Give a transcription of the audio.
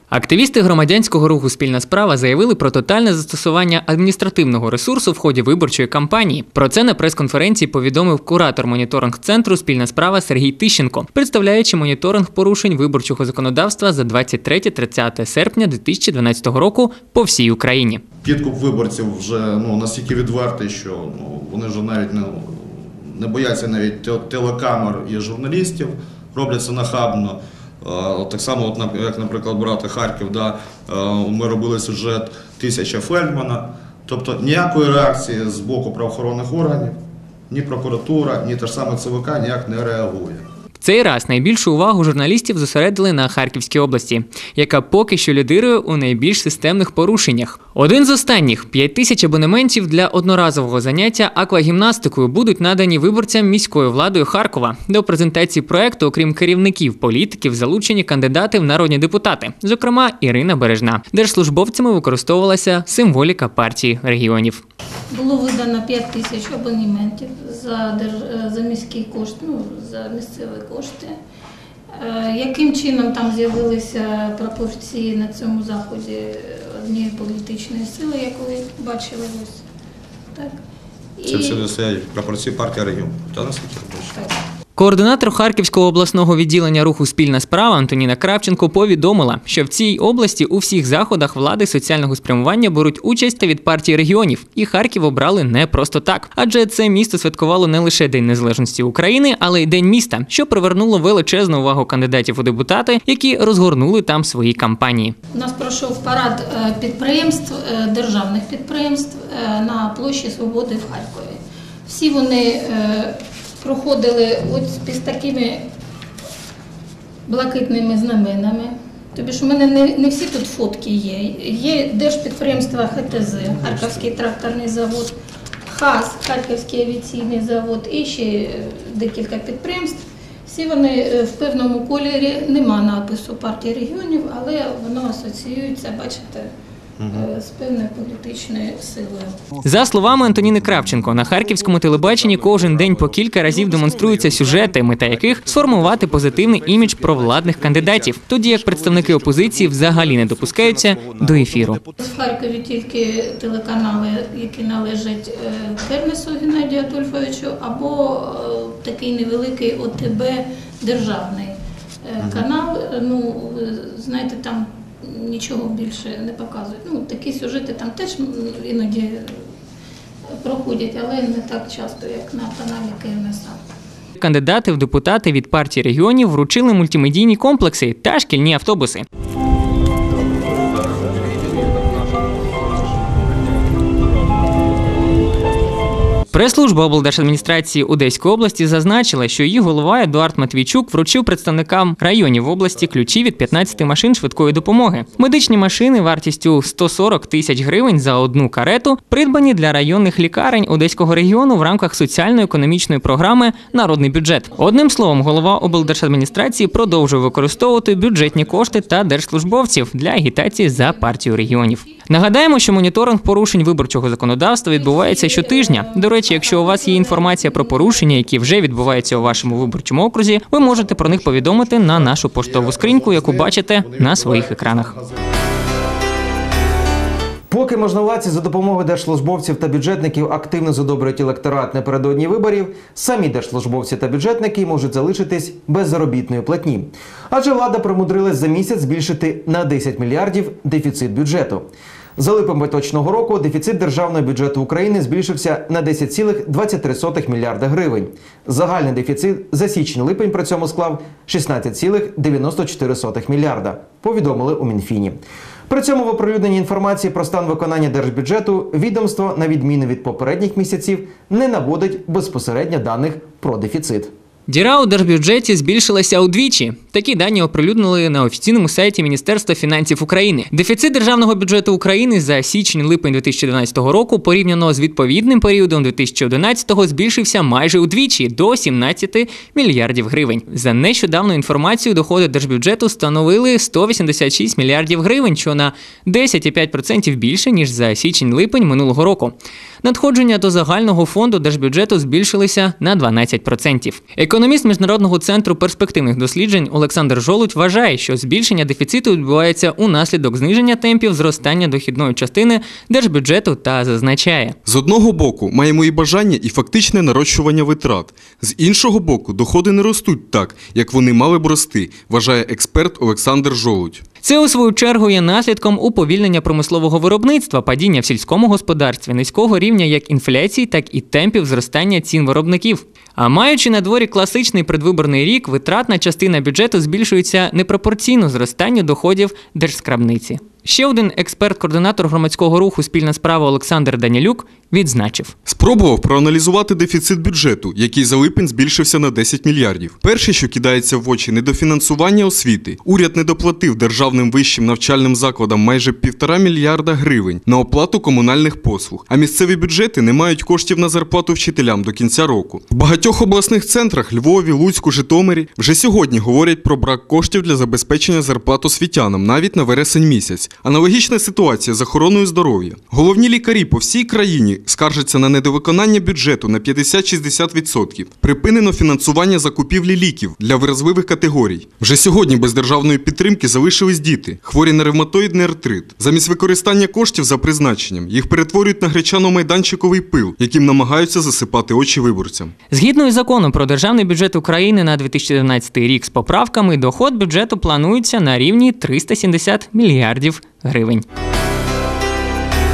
Активісти громадянського руху Спільна справа заявили про тотальне застосування адміністративного ресурсу в ході виборчої кампанії. Про це на прес-конференції повідомив куратор моніторинг центру Спільна справа Сергій Тищенко, представляючи моніторинг порушень виборчого законодавства за 23-30 серпня 2012 року по всій Україні. Підкуп виборців вже ну настільки відвертий, що ну вони вже навіть не, не бояться навіть телекамер і журналістів, роблять це нахабно. Так само, от, як, наприклад, брати Харків, да, е, ми робили сюжет Тисяча Фельдмана. Тобто ніякої реакції з боку правоохоронних органів, ні прокуратура, ні та ж саме ЦВК ніяк не реагує. Цей раз найбільшу увагу журналістів зосередили на Харківській області, яка поки що лідирує у найбільш системних порушеннях. Один з останніх 5 тисяч абонементів для одноразового заняття аквагімнастикою будуть надані виборцям міською владою Харкова. До презентації проекту, окрім керівників політиків, залучені кандидати в народні депутати, зокрема Ірина Бережна. Держслужбовцями використовувалася символіка партії регіонів. Було видано 5 тисяч абонементів за, держ... за міський кошт, ну, за місцеві кошти. Е, Яким чином там з'явилися пропорції на цьому заході однієї політичної сили, яку ви бачили ось так? Це все пропорції партії регіону. Та наскільки я бачу. Координатор Харківського обласного відділення руху Спільна справа Антоніна Кравченко повідомила, що в цій області у всіх заходах влади соціального спрямування беруть участь від партії регіонів, і Харків обрали не просто так, адже це місто святкувало не лише День Незалежності України, але й День міста, що привернуло величезну увагу кандидатів у депутати, які розгорнули там свої кампанії. У нас пройшов парад е, підприємств, е, державних підприємств е, на площі Свободи в Харкові. Всі вони проходили ось з такими блакитними знаменами. Тобі ж у мене не, не всі тут фотки є. Є держпідприємства ХТЗ, Харківський тракторний завод, ХАЗ, Харківський авіаційний завод і ще е, декілька підприємств. Всі вони е, в певному кольорі, нема напису партії регіонів, але воно асоціюється, бачите, з певною політичною силою. За словами Антоніни Кравченко, на харківському телебаченні кожен день по кілька разів демонструються сюжети, мета яких сформувати позитивний імідж провладних кандидатів, тоді як представники опозиції взагалі не допускаються до ефіру. В Харкові тільки телеканали, які належать е, Кернесу Геннадію Адольфовичу, або е, такий невеликий ОТБ державний е, канал. Ну, знаєте, там нічого більше не показують. Ну, такі сюжети там теж іноді проходять, але не так часто, як на каналі КМСА. Кандидати в депутати від партії регіонів вручили мультимедійні комплекси та шкільні автобуси. Прес-служба облдержадміністрації Одеської області зазначила, що її голова Едуард Матвійчук вручив представникам районів області ключі від 15 машин швидкої допомоги. Медичні машини вартістю 140 тисяч гривень за одну карету придбані для районних лікарень Одеського регіону в рамках соціально-економічної програми Народний бюджет. Одним словом, голова облдержадміністрації продовжує використовувати бюджетні кошти та держслужбовців для агітації за партію регіонів. Нагадаємо, що моніторинг порушень виборчого законодавства відбувається щотижня. До речі, якщо у вас є інформація про порушення, які вже відбуваються у вашому виборчому окрузі, ви можете про них повідомити на нашу поштову скриньку, яку бачите на своїх екранах. Поки можновладці за допомогою держслужбовців та бюджетників активно задобрюють електорат напередодні виборів, самі держслужбовці та бюджетники можуть залишитись без заробітної платні. Адже влада примудрилась за місяць збільшити на 10 мільярдів дефіцит бюджету. За липень поточного року дефіцит державного бюджету України збільшився на 10,23 мільярда гривень. Загальний дефіцит за січень-липень при цьому склав 16,94 мільярда. Повідомили у Мінфіні. При цьому в оприлюдненні інформації про стан виконання держбюджету відомство, на відміну від попередніх місяців, не наводить безпосередньо даних про дефіцит. Діра у держбюджеті збільшилася удвічі. Такі дані оприлюднили на офіційному сайті Міністерства фінансів України. Дефіцит державного бюджету України за січень-липень 2012 року порівняно з відповідним періодом 2011-го збільшився майже удвічі до 17 мільярдів гривень. За нещодавною інформацією, доходи держбюджету становили 186 мільярдів гривень, що на 10,5% більше ніж за січень-липень минулого року. Надходження до загального фонду держбюджету збільшилися на 12%. Економіст міжнародного центру перспективних досліджень Олександр Жолудь вважає, що збільшення дефіциту відбувається унаслідок зниження темпів зростання дохідної частини держбюджету та зазначає. З одного боку, маємо і бажання, і фактичне нарощування витрат. З іншого боку, доходи не ростуть так, як вони мали б рости, вважає експерт Олександр Жолудь. Це у свою чергу є наслідком уповільнення промислового виробництва, падіння в сільському господарстві, низького рівня як інфляції, так і темпів зростання цін виробників. А маючи на дворі класичний предвиборний рік, витратна частина бюджету збільшується непропорційно зростанню доходів держскрабниці. Ще один експерт-координатор громадського руху Спільна справа Олександр Данілюк відзначив. Спробував проаналізувати дефіцит бюджету, який за липень збільшився на 10 мільярдів. Перше, що кидається в очі, недофінансування освіти. Уряд не доплатив державним вищим навчальним закладам майже півтора мільярда гривень на оплату комунальних послуг. А місцеві бюджети не мають коштів на зарплату вчителям до кінця року. В багатьох обласних центрах Львові, Луцьку, Житомирі вже сьогодні говорять про брак коштів для забезпечення зарплат освітянам навіть на вересень місяць. Аналогічна ситуація з охороною здоров'я. Головні лікарі по всій країні скаржаться на недовиконання бюджету на 50-60%. Припинено фінансування закупівлі ліків для вразливих категорій. Вже сьогодні без державної підтримки залишились діти, хворі на ревматоїдний артрит. Замість використання коштів за призначенням їх перетворюють на гречано-майданчиковий пил, яким намагаються засипати очі виборцям. Згідно із законом про державний бюджет України на 2011 рік з поправками, доход бюджету планується на рівні 370 мільярдів гривень.